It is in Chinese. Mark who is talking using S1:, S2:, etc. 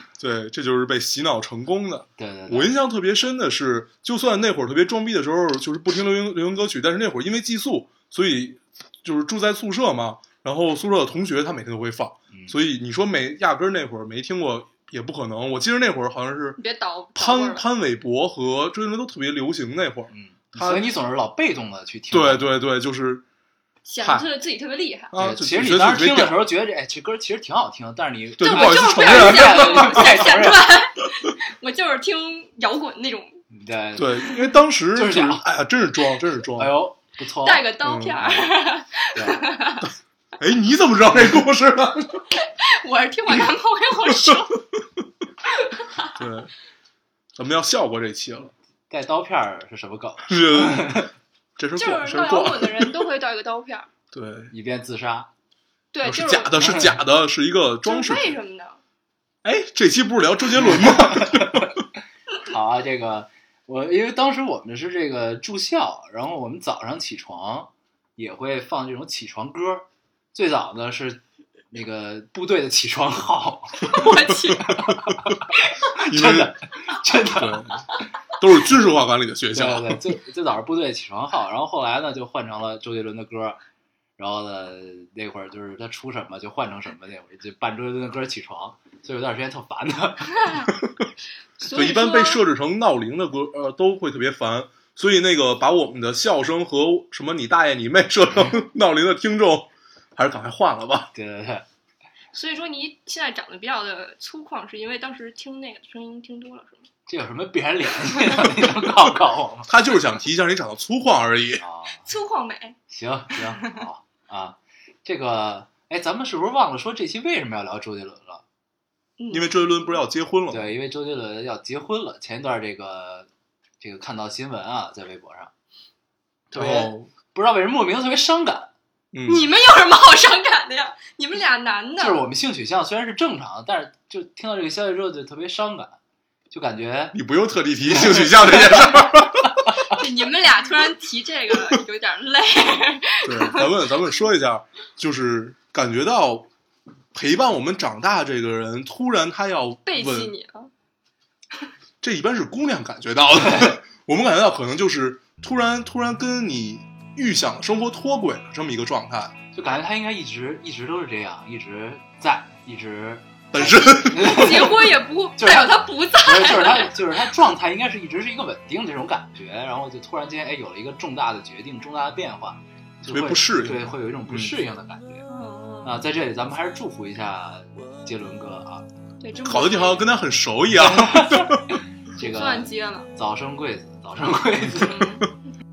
S1: 对，这就是被洗脑成功的。
S2: 对对对，
S1: 我印象特别深的是，就算那会儿特别装逼的时候，就是不听流行流行歌曲，但是那会儿因为寄宿，所以就是住在宿舍嘛，然后宿舍的同学他每天都会放，
S2: 嗯
S1: 所以你说没压根儿那会儿没听过也不可能。我记得那会儿好像是
S3: 你别捣捣味儿
S1: 潘
S3: 了
S1: 潘玮柏和周杰伦都特别流行那会儿，
S2: 嗯，
S1: 他
S2: 所以你总是老被动的去听。
S1: 对对对，就是
S3: 显
S1: 嗨
S3: 得自己特别厉害。
S1: 啊，
S2: 对
S1: 就
S2: 其实
S1: 觉
S2: 你
S1: 得
S2: 当
S1: 自
S2: 时
S1: 己
S2: 听的
S1: 被
S2: 时候觉得，哎，这歌其实挺好听，但是你
S1: 对，
S3: 但
S1: 不
S3: 我
S1: 好意
S3: 就
S1: 思
S3: 是
S1: 承
S3: 不小
S1: 认
S3: 心。显
S2: 哎
S3: 显
S2: 承
S3: 显
S2: 认
S3: 出来，我就是听摇滚那种
S2: 对，
S1: 对，因为当时
S2: 就是
S1: 是
S2: 这样
S1: 哎呀，真是装，真是装。
S2: 哎呦不
S1: 哦
S2: 错，
S3: 带个刀片儿。
S1: 嗯
S2: 对，
S1: 哎，你怎么知道这故事 呢？
S3: 我是 听我男朋 友说，
S1: 对，咱们要笑过这期了，
S2: 带刀片儿是什么梗？
S1: 是这是
S3: 就
S1: 过，这
S3: 是
S1: 是
S3: 闹摇
S1: 过
S3: 滚，的人都会带个刀片儿。
S1: 对，
S2: 以便自杀。
S3: 对，
S1: 是
S3: 就是
S1: 假的，是假的，是一个装
S3: 就
S1: 饰。
S3: 是为什 么呢？
S1: 哎，这期不是聊周杰伦吗？
S2: 好啊，这个我因为当时我们是这个住校，然后我们早上起床也会放这种起床歌儿。最早呢是那个部队的起床号，
S3: 我 去，
S1: 因为
S2: 真的真的，
S1: 对，都是军事化管理的学
S2: 对
S1: 校。
S2: 对，最最早是部队起床号，然后后来呢就换成了周杰伦的歌儿，然后呢那会儿就是他出什么就换成什么，那会儿就伴周杰伦的歌儿起床，所以有段时间特烦他。
S3: 所
S1: 对，
S3: 以
S1: 一般被
S3: 说
S1: 设置成闹铃的歌，呃，都会特别烦。所以那个把我们的笑声和什么你大爷你妹设成 闹铃的听众，还是赶快换了吧。
S2: 对对对，
S3: 所以说你现在长得比较的粗犷，是因为当时听那个声音听多了，是吗？
S2: 这有什么必然联系呢？ 你能告告我吗？
S1: 他就是想提一下你长得粗犷而已。
S2: 啊。
S3: 粗犷美，
S2: 行行，好啊，这个哎，咱们是不是忘了说这期为什么要聊周杰伦了？
S3: 嗯，
S1: 因为周杰伦不是要结婚了吗？
S2: 对，因为周杰伦要结婚了。前一段这个这个看到新闻啊，在微博上，特
S1: 然
S2: 别、
S1: 后，
S2: 不知道为什么莫名的特别伤感。
S1: 嗯，
S3: 你们有什么好伤感的呀？你们俩男的，
S2: 就是我们性取向虽然是正常的，但是就听到这个消息之后就特别伤感，就感觉
S1: 你不用特地提性取向这件事儿。
S3: 你们俩突然提 这个有点累。
S1: 对，咱们咱们说一下，就是感觉到陪伴我们长大这个人，突然他要
S3: 背弃
S1: 稳，
S3: 你了，
S1: 这一般是姑娘感觉到的。 我们感觉到可能就是突然突然跟你预想的生活脱轨了这么一个状态，
S2: 就感觉他应该一直一直都是这样，一直在，一直
S1: 本身
S3: 结婚也不
S2: 就是
S3: 代表他不在
S2: 不是就是他
S3: 了。
S2: 就是他状态应该是一直是一个稳定的这种感觉，然后就突然间哎有了一个重大的决定，重大的变化，就
S1: 特
S2: 会
S1: 别不适应嗯
S2: 对，会有一种不适应的感觉。啊，在这里咱们还是祝福一下杰伦哥啊，
S3: 对，真不
S1: 好的地方跟他很熟一样。
S2: 这
S3: 算
S2: 个
S3: 接 了。嗯
S2: 早生贵子，早生贵子。